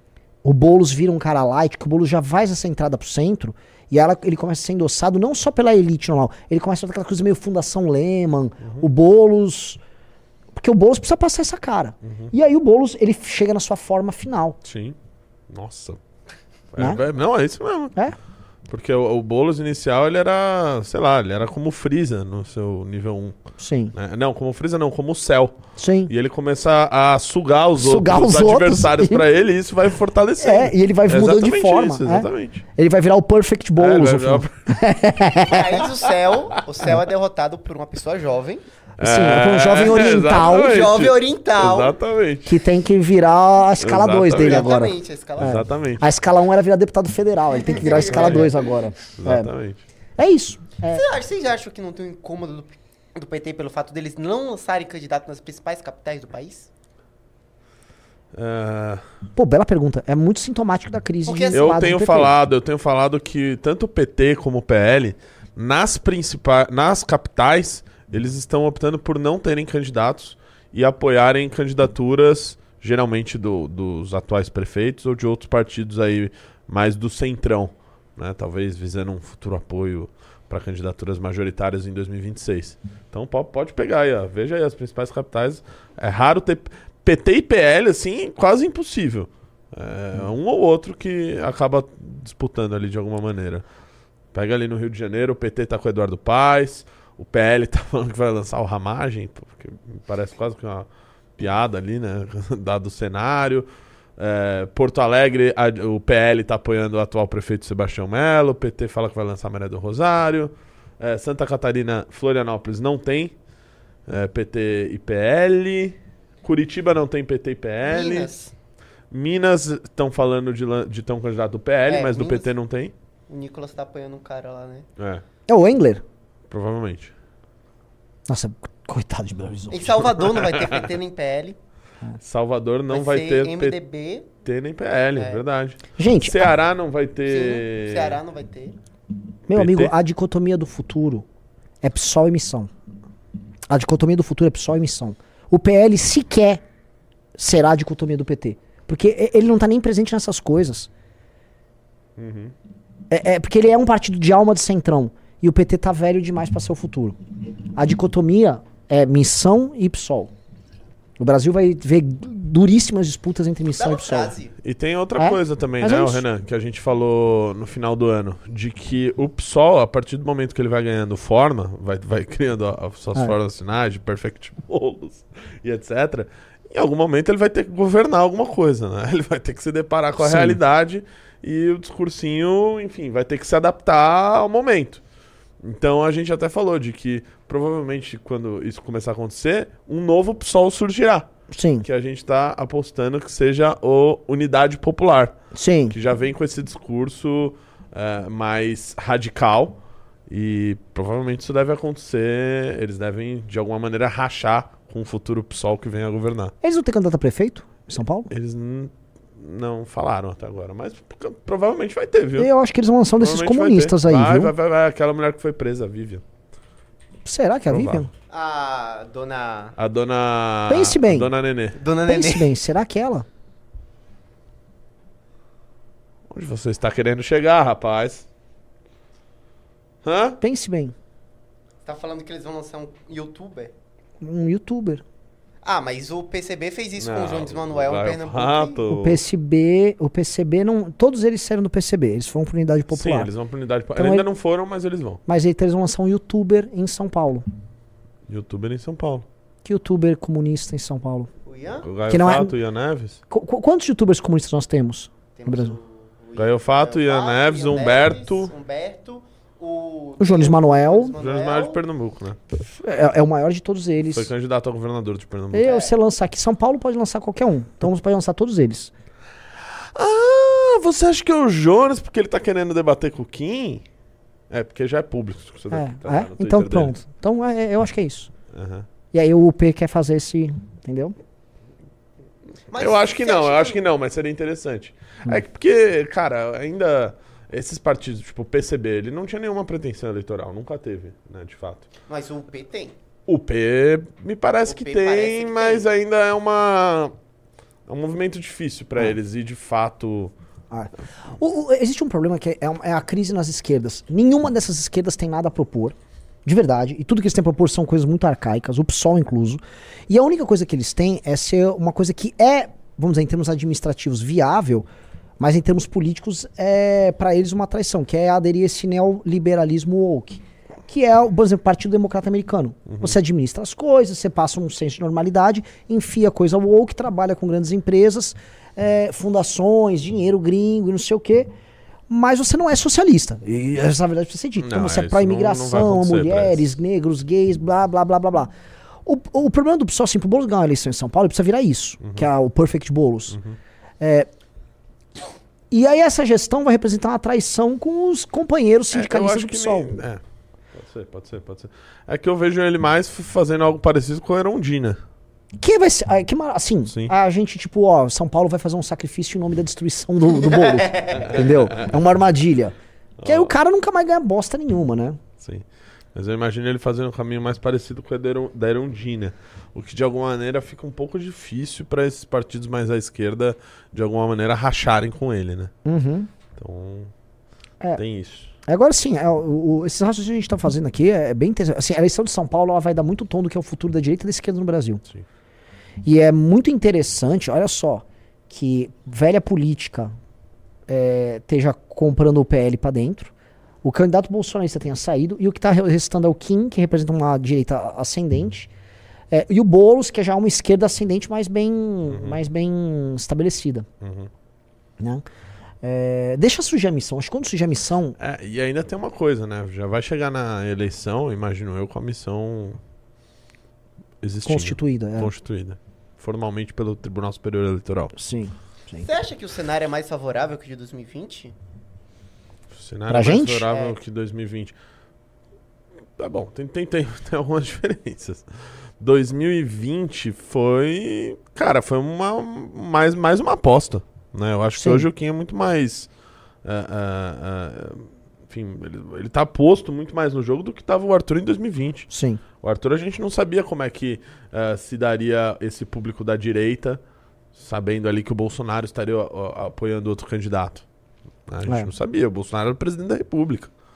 o Boulos vira um cara light, que o Boulos já faz essa entrada pro centro, e ela, ele começa a ser endossado não só pela elite normal, ele começa a fazer aquela coisa meio Fundação Lehman, o Boulos... Porque o Boulos precisa passar essa cara. E aí o Boulos, ele chega na sua forma final. Sim. Nossa. É, Né? é- não, é isso mesmo. É? Porque o, o Boulos inicial, ele era, sei lá, ele era como o Freeza no seu nível 1. Sim. né? Não, como o Freeza não, como o Cell. Sim. E ele começa a sugar os Sugar outros os adversários pra ele e isso vai fortalecendo. É, e ele vai É mudando de forma. Isso, é. exatamente. Ele vai virar o Perfect É, Boulos. final. virar- Aí o céu, o céu é derrotado por uma pessoa jovem. Sim, é um jovem oriental. Jovem oriental. Exatamente. Que tem que virar a escala 2 dele Exatamente. agora. Exatamente, a escala Exatamente. A escala 1 era virar deputado federal, ele tem que virar a escala 2 agora. Exatamente. É, é isso. É. Vocês acham- Vocês acham que não tem um incômodo do, do PT pelo fato deles não lançarem candidato nas principais capitais do país? É, Pô, bela pergunta. É muito sintomático da crise. Porque de eu tenho falado, eu tenho falado que tanto o PT como o PL, nas principais, nas capitais, eles estão optando por não terem candidatos e apoiarem candidaturas, geralmente do- dos atuais prefeitos ou de outros partidos aí mais do centrão, né? Talvez visando um futuro apoio para candidaturas majoritárias em 2026. Então po- pode pegar aí, ó. veja aí as principais capitais. É raro ter PT e PL assim, quase impossível. É um ou outro que acaba disputando ali de alguma maneira. Pega ali no Rio de Janeiro, o PT tá com o Eduardo Paes, o PL tá falando que vai lançar o Ramagem, porque parece quase que uma piada ali, né? Dado o cenário. É, Porto Alegre, a- o PL tá apoiando o atual prefeito Sebastião Melo, o PT fala que vai lançar Maria do Rosário. É, Santa Catarina, Florianópolis não tem é, PT e PL. Curitiba não tem PT e PL. Minas. Minas estão falando de, de ter um candidato do PL, É, mas do Minas- PT não tem. O Nicolas tá apoiando um cara lá, né? É, É o Engler? Provavelmente. Nossa, coitado de Belo Horizonte. Em Salvador não vai ter PT nem PL. Salvador não vai, ser ter MDB. PT nem PL, É. verdade. Gente, Ceará não vai ter. Sim, Ceará não vai ter. meu PT? amigo, a dicotomia do futuro é PSOL e missão. A dicotomia do futuro é PSOL e missão. O PL sequer será a dicotomia do PT. Porque ele não tá nem presente nessas coisas. Uhum. É, é porque ele é um partido de alma de centrão. E o PT tá velho demais pra ser o futuro. A dicotomia é missão e PSOL. O Brasil vai ver duríssimas disputas entre missão Bela e PSOL. frase. E tem outra É, coisa também, mas né, é. Renan, que a gente falou no final do ano, de que o PSOL, a partir do momento que ele vai ganhando forma, vai, vai criando as suas É. formas sinais de perfect bolos e etc., em algum momento ele vai ter que governar alguma coisa, né? Ele vai ter que se deparar com a Sim. realidade e o discursinho, enfim, vai ter que se adaptar ao momento. Então a gente até falou de que provavelmente quando isso começar a acontecer, um novo PSOL surgirá. Sim, Que a gente tá apostando que seja o Unidade Popular sim. que já vem com esse discurso eh, mais radical e provavelmente isso deve acontecer. Eles devem, de alguma maneira, rachar com o futuro PSOL que venha a governar. Eles vão ter candidato a prefeito em São Paulo? Eles n- não falaram até agora, mas provavelmente vai ter, viu? Eu acho que eles vão lançar um desses comunistas vai aí, vai, viu? Vai, vai, vai, Aquela mulher que foi presa, a Vivian. Será que é a. Vivian? A dona. A dona. Pense bem. a Dona Nenê. Dona Pense Nenê. bem, será que é ela? Onde você está querendo chegar, rapaz? Hã? Pense bem. Tá falando que eles vão lançar um youtuber? Um youtuber. Ah, mas o PCB fez isso com Não, o João Desmanuel em vai, Pernambuco. O PCB, o PCB não, todos eles saíram do PCB, eles foram pra unidade Sim, popular. eles vão pra unidade. Então Eles ainda ele- não foram, mas eles vão. Mas aí eles vão lançar um youtuber em São Paulo. Youtuber em São Paulo. Que youtuber comunista em São Paulo? O Ian? O Gaio Que não é- Fato, Ian Neves. Qu- qu- quantos youtubers comunistas nós temos? Temos Brasil. o- o Gaio Fato, Ian Fato, Neves, Ian Humberto. Neves, Humberto, o... O Jones Manuel. Jones Jones Manuel de Pernambuco, né? É, é o maior de todos eles. Foi candidato a governador de Pernambuco. Eu, você lançar aqui, São Paulo pode lançar qualquer um. Então você pode lançar todos eles. Ah, você acha que é o Jonas porque ele tá querendo debater com o Kim? É, porque já é público. Você É, tá é? no Twitter Então dele. pronto. Então é, eu acho que é isso. Aham. E aí o UP quer fazer esse. Entendeu? Mas eu acho que não, eu acho que não, mas seria interessante. É que porque, cara, ainda esses partidos, tipo o PCB, ele não tinha nenhuma pretensão eleitoral, nunca teve, né, de fato. Mas o P tem. O P me parece O que P tem, parece que mas tem. ainda é uma é um movimento difícil pra eles e de fato Ah. O- o- existe um problema que é, um- é a crise nas esquerdas. Nenhuma dessas esquerdas tem nada a propor. De verdade. E tudo que eles têm a propor são coisas muito arcaicas, o PSOL incluso. E a única coisa que eles têm é ser uma coisa que é, vamos dizer, em termos administrativos, viável, mas em termos políticos é para eles uma traição, que é aderir a esse neoliberalismo woke. Que é, o, por exemplo, o Partido Democrata Americano. Você administra as coisas, você passa um senso de normalidade, enfia coisa woke, trabalha com grandes empresas, é, fundações, dinheiro gringo e não sei o quê. Mas você não é socialista. E essa é a verdade precisa ser. Não, Então você é pró-imigração, mulheres, negros, gays, blá, blá, blá, blá, blá. O, o problema do PSOL, assim, pro Boulos ganhar uma eleição em São Paulo, ele precisa virar isso, Uhum. que é o Perfect Boulos. É, e aí essa gestão vai representar uma traição com os companheiros É, sindicalistas acho do PSOL. nem- é, pode ser, pode ser, pode ser. É que eu vejo ele mais fazendo algo parecido com a Erondina. Que vai ser, ah, que, assim, Sim. a gente, tipo, ó, São Paulo vai fazer um sacrifício em nome da destruição do, do Boulos. entendeu? É uma armadilha. Que aí o cara nunca mais ganha bosta nenhuma, né? Sim. Mas eu imagino ele fazendo um caminho mais parecido com o da Erondina. O que de alguma maneira fica um pouco difícil para esses partidos mais à esquerda, de alguma maneira, racharem com ele, né? Uhum. Então. É. Tem isso. Agora sim, é, o, o- esses raciocínios que a gente tá fazendo aqui é, é bem interessante. Assim, a eleição de São Paulo vai dar muito tom do que é o futuro da direita e da esquerda no Brasil. Sim. E é muito interessante, olha só, que velha política é, esteja comprando o PL pra dentro, o candidato bolsonarista tenha saído, e o que tá restando é o Kim, que representa uma direita ascendente, é, e o Boulos, que é já uma esquerda ascendente mais bem, mais bem estabelecida. Uhum. Né? É, deixa surgir a missão. Acho que quando surgir a missão, É, e ainda tem uma coisa, né? Já vai chegar na eleição, imagino eu, com a missão existindo. constituída. é. Constituída. Formalmente pelo Tribunal Superior Eleitoral. Sim, sim. Você acha que o cenário é mais favorável que o de 2020? Cenário Pra é mais gente? favorável É. que 2020. Tá bom, tem, tem, tem, tem algumas diferenças. 2020 foi. Cara, foi uma, mais, mais uma aposta. Né? Eu acho Sim. que hoje o Kim é muito mais. ah, ah, ah, enfim, ele, ele tá posto muito mais no jogo do que tava o Arthur em 2020. Sim. O Arthur a gente não sabia como é que ah, se daria esse público da direita, sabendo ali que o Bolsonaro estaria apoiando outro candidato. A gente É. não sabia, o Bolsonaro era o presidente da República.